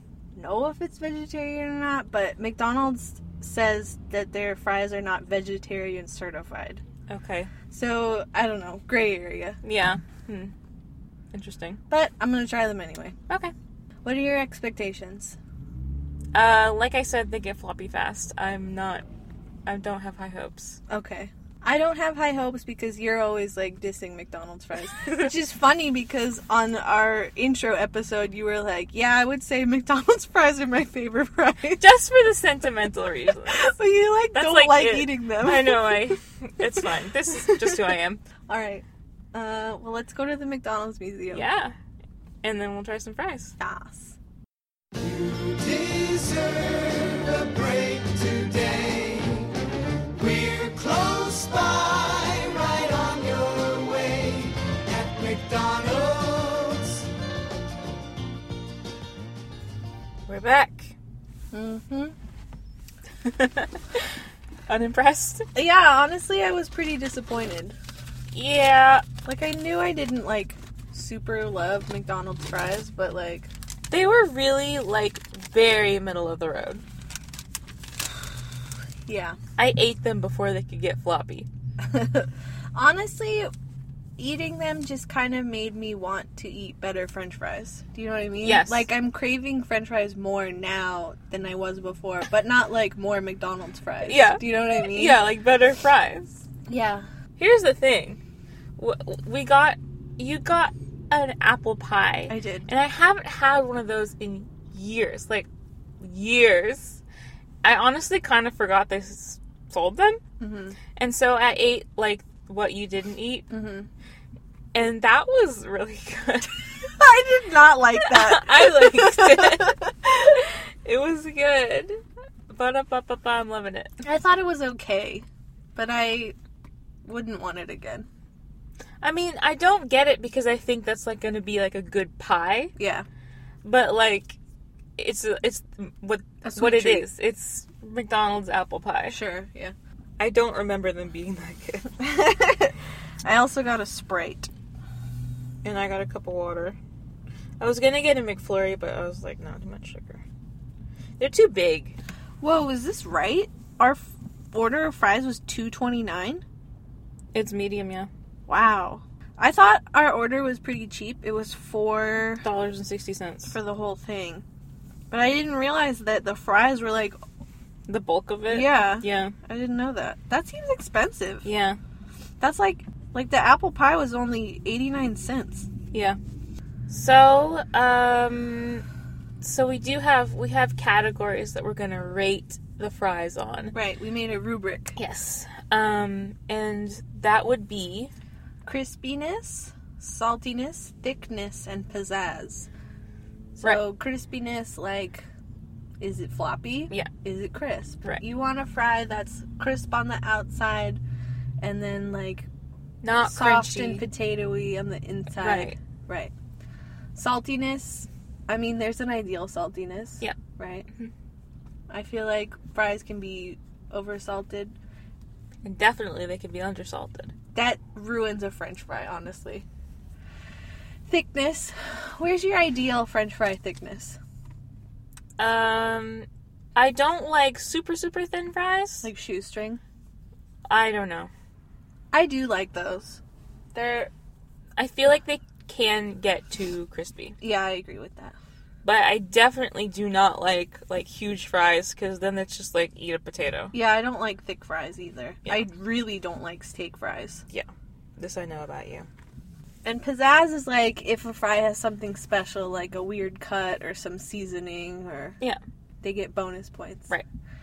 know if it's vegetarian or not, but McDonald's says that their fries are not vegetarian certified. Okay. So I don't know, gray area. Yeah. Hmm. Interesting. But I'm gonna try them anyway. Okay. What are your expectations? Uh, like I said, they get floppy fast. I'm not. I don't have high hopes. Okay. I don't have high hopes because you're always like dissing McDonald's fries. Which is funny because on our intro episode you were like, Yeah, I would say McDonald's fries are my favorite fries. Just for the sentimental reasons. but you like That's don't like, like it. eating them. I know. I. It's fine. This is just who I am. Alright. Uh well let's go to the McDonald's museum. Yeah. And then we'll try some fries. Yes. Deserve a break today. We're close by, right on your way at McDonald's. We're back. Mm-hmm. Unimpressed? Yeah, honestly I was pretty disappointed. Yeah. Like I knew I didn't like super love McDonald's fries, but like They were really like very middle of the road. yeah. I ate them before they could get floppy. Honestly, eating them just kind of made me want to eat better french fries. Do you know what I mean? Yes. Like I'm craving french fries more now than I was before, but not like more McDonald's fries. Yeah. Do you know what I mean? Yeah, like better fries. Yeah. Here's the thing. W- We got you got an apple pie. I did. And I haven't had one of those in years. Like, years. I honestly kind of forgot they s- sold them. Mhm. And so I ate, like, what you didn't eat. Mhm. And that was really good. I did not like that. I liked it. it was good. But up, up, up, I'm loving it. I thought it was okay, but I wouldn't want it again. I mean, I don't get it because I think that's, like, going to be, like, a good pie. Yeah. But, like, it's it's what A sweet what it treat. is. It's McDonald's apple pie. Sure. Yeah. I don't remember them being that good. I also got a Sprite. and I got a cup of water. I was gonna get a McFlurry, but I was like, not too much sugar. They're too big. Whoa, is this right? Our f- order of fries was 2.29. It's medium, yeah. Wow. I thought our order was pretty cheap. It was 4 Dollars and sixty cents. for the whole thing. But I didn't realize that the fries were like, The bulk of it. yeah, Yeah. I didn't know that. That seems expensive. Yeah. That's like, like the apple pie was only 89 cents. Yeah. So, um so we do have we have categories that we're going to rate the fries on. Right, we made a rubric. Yes. Um and that would be Crispiness, saltiness, thickness, and pizzazz. So crispiness, like, is it floppy? Yeah. Is it crisp? Right. You want a fry that's crisp on the outside, and then like not soft crunchy. and potatoey on the inside. right. Right. Saltiness. I mean, there's an ideal saltiness. Yeah. Right. Mhm. I feel like fries can be oversalted. And definitely they could be undersalted. That ruins a French fry, honestly. Thickness. Where's your ideal French fry thickness? Um I don't like super super thin fries. Like shoestring. I don't know. I do like those. They're I feel like they can get too crispy. yeah, I agree with that. But I definitely do not like like huge fries cuz then it's just like eat a potato. Yeah, I don't like thick fries either. Yeah. I really don't like steak fries. This I know about you. And pizzazz is like if a fry has something special, like a weird cut or some seasoning, or Yeah. they get bonus points. Right.